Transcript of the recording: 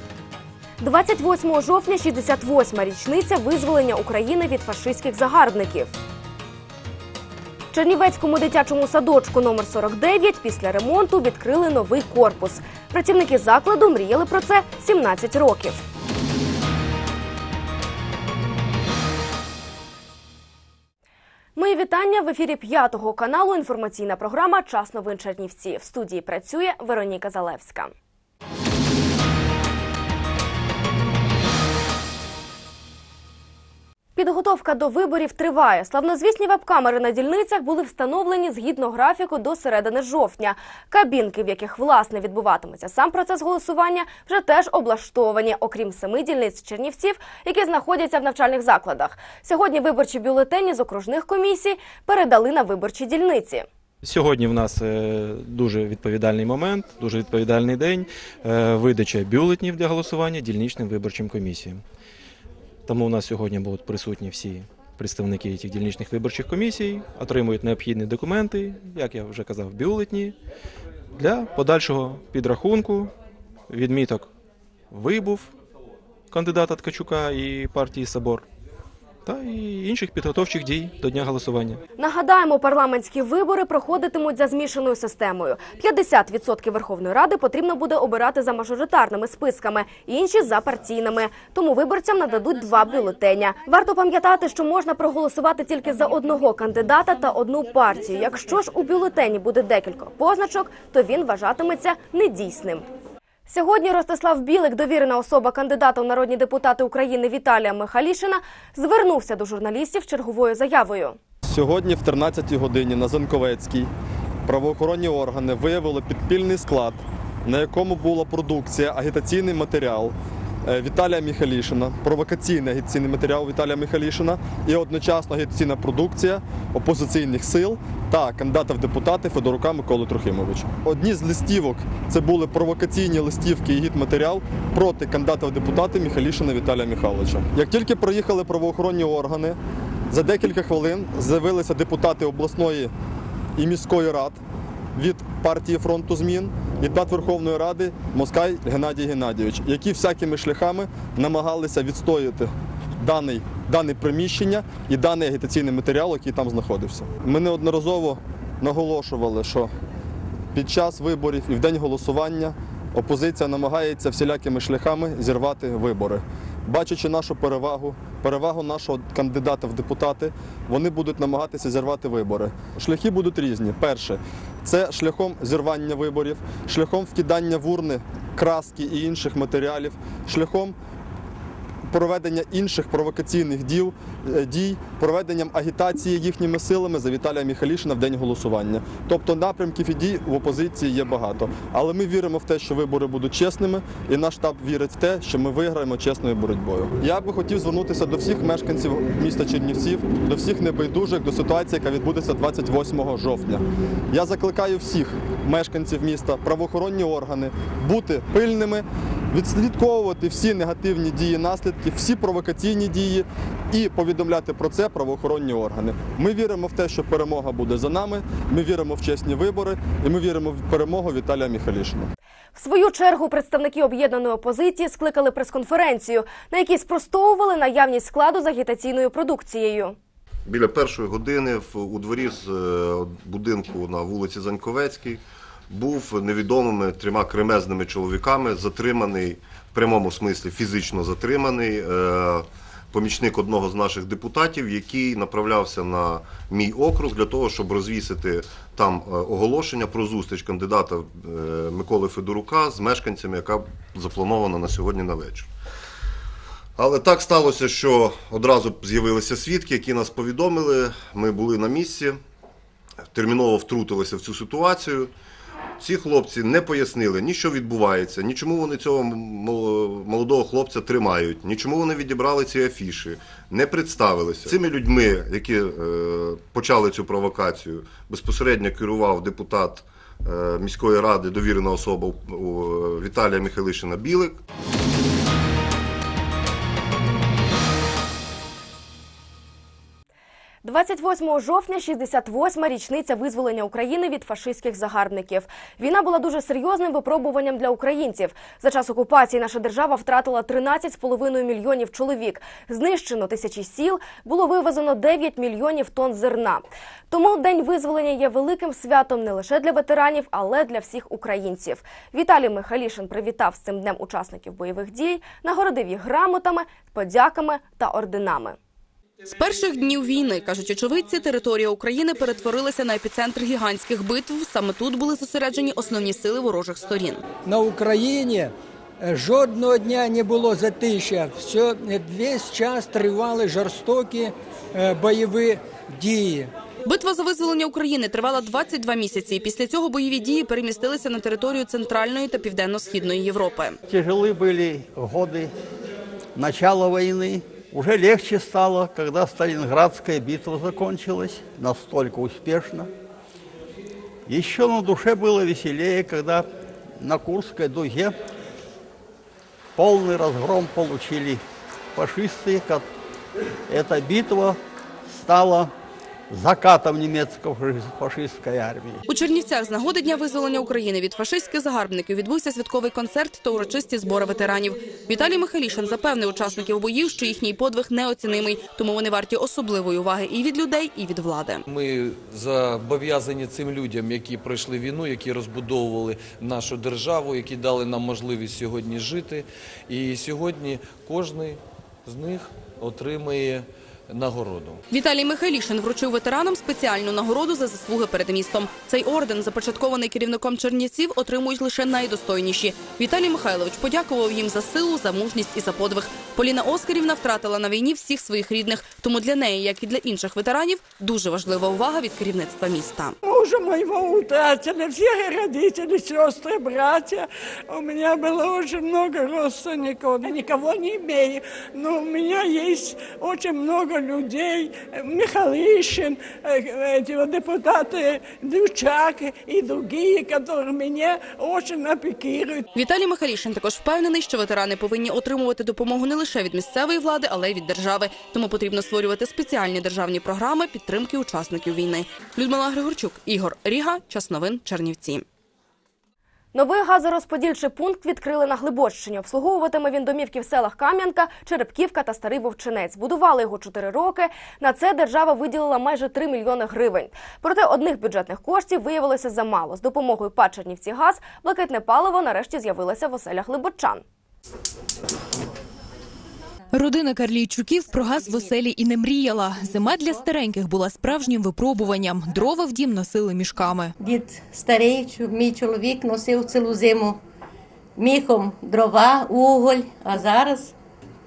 28 жовтня 68-ма річниця визволення України від фашистських загарбників. В Чернівецькому дитячому садочку номер 49 після ремонту відкрили новий корпус. Працівники закладу мріяли про це 17 років. Мої вітання в ефірі п'ятого каналу. Інформаційна програма Час новин Чернівці. В студії працює Вероніка Залевська. Підготовка до виборів триває. Славнозвісні веб-камери на дільницях були встановлені згідно графіку до середини жовтня. Кабінки, в яких власне відбуватиметься сам процес голосування, вже теж облаштовані, окрім семи дільниць Чернівців, які знаходяться в навчальних закладах. Сьогодні виборчі бюлетені з окружних комісій передали на виборчі дільниці. Сьогодні в нас е, дуже відповідальний момент, дуже відповідальний день. е, Видача бюлетнів для голосування дільничним виборчим комісіям. Тому у нас сьогодні будуть присутні всі представники цих дільничних виборчих комісій, отримують необхідні документи, як я вже казав, бюлетні для подальшого підрахунку, відміток вибув кандидата Ткачука і партії Собор та і інших підготовчих дій до дня голосування. Нагадаємо, парламентські вибори проходитимуть за змішаною системою. 50% Верховної Ради потрібно буде обирати за мажоритарними списками, інші за партійними. Тому виборцям нададуть два бюлетеня. Варто пам'ятати, що можна проголосувати тільки за одного кандидата та одну партію. Якщо ж у бюлетені буде декілька позначок, то він вважатиметься недійсним. Сьогодні Ростислав Білик, довірена особа кандидата у народні депутати України Віталія Михалішина, звернувся до журналістів черговою заявою. Сьогодні в 13 годині на Занковецькій правоохоронні органи виявили підпільний склад, на якому була продукція, агітаційний матеріал Віталія Міхалішина, провокаційний агітаційний матеріал Віталія Міхалішина і одночасно агітаційна продукція опозиційних сил та кандидата в депутати Федорука Миколи Трохимовича. Одні з листівок це були провокаційні листівки і гідматеріал проти кандидата в депутати Міхалішина Віталія Михайловича. Як тільки проїхали правоохоронні органи, за декілька хвилин з'явилися депутати обласної і міської рад від партії фронту змін депутат Верховної Ради Москай Геннадій Геннадійович, які всякими шляхами намагалися відстояти даний, дане приміщення і даний агітаційний матеріал, який там знаходився. Ми неодноразово наголошували, що під час виборів і в день голосування опозиція намагається всілякими шляхами зірвати вибори. Бачачи нашу перевагу, перевагу нашого кандидата в депутати, вони будуть намагатися зірвати вибори. Шляхи будуть різні. Перше, це шляхом зірвання виборів, шляхом вкидання в урни краски і інших матеріалів, шляхом проведення інших провокаційних діл, е, дій, проведенням агітації їхніми силами за Віталія Міхалішина в день голосування. Тобто напрямків і дій в опозиції є багато. Але ми віримо в те, що вибори будуть чесними, і наш штаб вірить в те, що ми виграємо чесною боротьбою. Я би хотів звернутися до всіх мешканців міста Чернівців, до всіх небайдужих до ситуації, яка відбудеться 28 жовтня. Я закликаю всіх мешканців міста, правоохоронні органи бути пильними відслідковувати всі негативні дії, наслідки, всі провокаційні дії і повідомляти про це правоохоронні органи. Ми віримо в те, що перемога буде за нами. Ми віримо в чесні вибори, і ми віримо в перемогу Віталія Міхалішина. В свою чергу представники об'єднаної опозиції скликали прес-конференцію, на якій спростовували наявність складу з агітаційною продукцією. Біля першої години в- у дворі з е, будинку на вулиці Заньковецькій був невідомими трьома кремезними чоловіками затриманий в прямому смислі фізично затриманий е, помічник одного з наших депутатів, який направлявся на мій округ для того, щоб розвісити там е, оголошення про зустріч кандидата е, Миколи Федорука з мешканцями, яка запланована на сьогодні на вечір. Але так сталося, що одразу з'явилися свідки, які нас повідомили. Ми були на місці, терміново втрутилися в цю ситуацію. Ці хлопці не пояснили ні що відбувається, ні чому вони цього молодого хлопця тримають, ні чому вони відібрали ці афіші, не представилися. Цими людьми, які е, почали цю провокацію, безпосередньо керував депутат е, міської ради, довірена особа у- у Віталія Михайлишина Білик. 28 28 жовтня 68-ма річниця визволення України від фашистських загарбників. Війна була дуже серйозним випробуванням для українців. За час окупації наша держава втратила 13,5 мільйонів чоловік. Знищено тисячі сіл, було вивезено 9 мільйонів тонн зерна. Тому День визволення є великим святом не лише для ветеранів, але для всіх українців. Віталій Михайлішин привітав з цим днем учасників бойових дій, нагородив їх грамотами, подяками та орденами. З перших днів війни кажуть очевидці, територія України перетворилася на епіцентр гігантських битв. Саме тут були зосереджені основні сили ворожих сторін. На Україні е, жодного дня не було затища. Все весь час тривали жорстокі е, бойові дії. Битва за визволення України тривала 22 місяці. Після цього бойові дії перемістилися на територію Центральної та Південно-Східної Європи. Тяжелі були роки, початку війни. Уже легче стало, когда Сталинградская битва закончилась настолько успешно. Еще на душе было веселее, когда на Курской дуге полный разгром получили фашисты. Эта битва стала закатом немецкой фашистской армии. У Чернівцях з нагоди дня визволення України від фашистських загарбників відбувся святковий концерт та урочисті збори ветеранів. Віталій Михайлішин запевнив учасників боїв, що їхній подвиг неоцінимий, тому вони варті особливої уваги і від людей, і від влади. Ми зобов'язані цим людям, які пройшли війну, які розбудовували нашу державу, які дали нам можливість сьогодні жити. І сьогодні кожен з них отримає нагороду. Віталій Михайлішин вручив ветеранам спеціальну нагороду за заслуги перед містом. Цей орден, започаткований керівником Чернівців, отримують лише найдостойніші. Віталій Михайлович подякував їм за силу, за мужність і за подвиг. Поліна Оскарівна втратила на війні всіх своїх рідних, тому для неї, як і для інших ветеранів, дуже важлива увага від керівництва міста. Мужа моего утратили, всех родители, сестры, братья. У меня было очень много родственников, я никого не имею, но у меня есть очень много людей, Михалишин, е, е, эти вот депутаты Дючак и другие, которые меня очень опікують. Віталій Михалішин також впевнений, що ветерани повинні отримувати допомогу не лише від місцевої влади, але й від держави. Тому потрібно створювати спеціальні державні програми підтримки учасників війни. Людмила Григорчук, Ігор Ріга, час новин Чернівці. Новий газорозподільчий пункт відкрили на Глибоччині. Обслуговуватиме він домівки в селах Кам'янка, Черепківка та Старий Вовчинець. Будували його 4 роки. На це держава виділила майже 3 мільйони гривень. Проте одних бюджетних коштів виявилося замало. З допомогою ПАД «Чернівцігаз» блакитне паливо нарешті з'явилося в оселях глибочан. Родина Карлійчуків про газ в оселі і не мріяла. Зима для стареньких була справжнім випробуванням. Дрова в дім носили мішками. Дід старий, мій чоловік носив цілу зиму міхом дрова, уголь, а зараз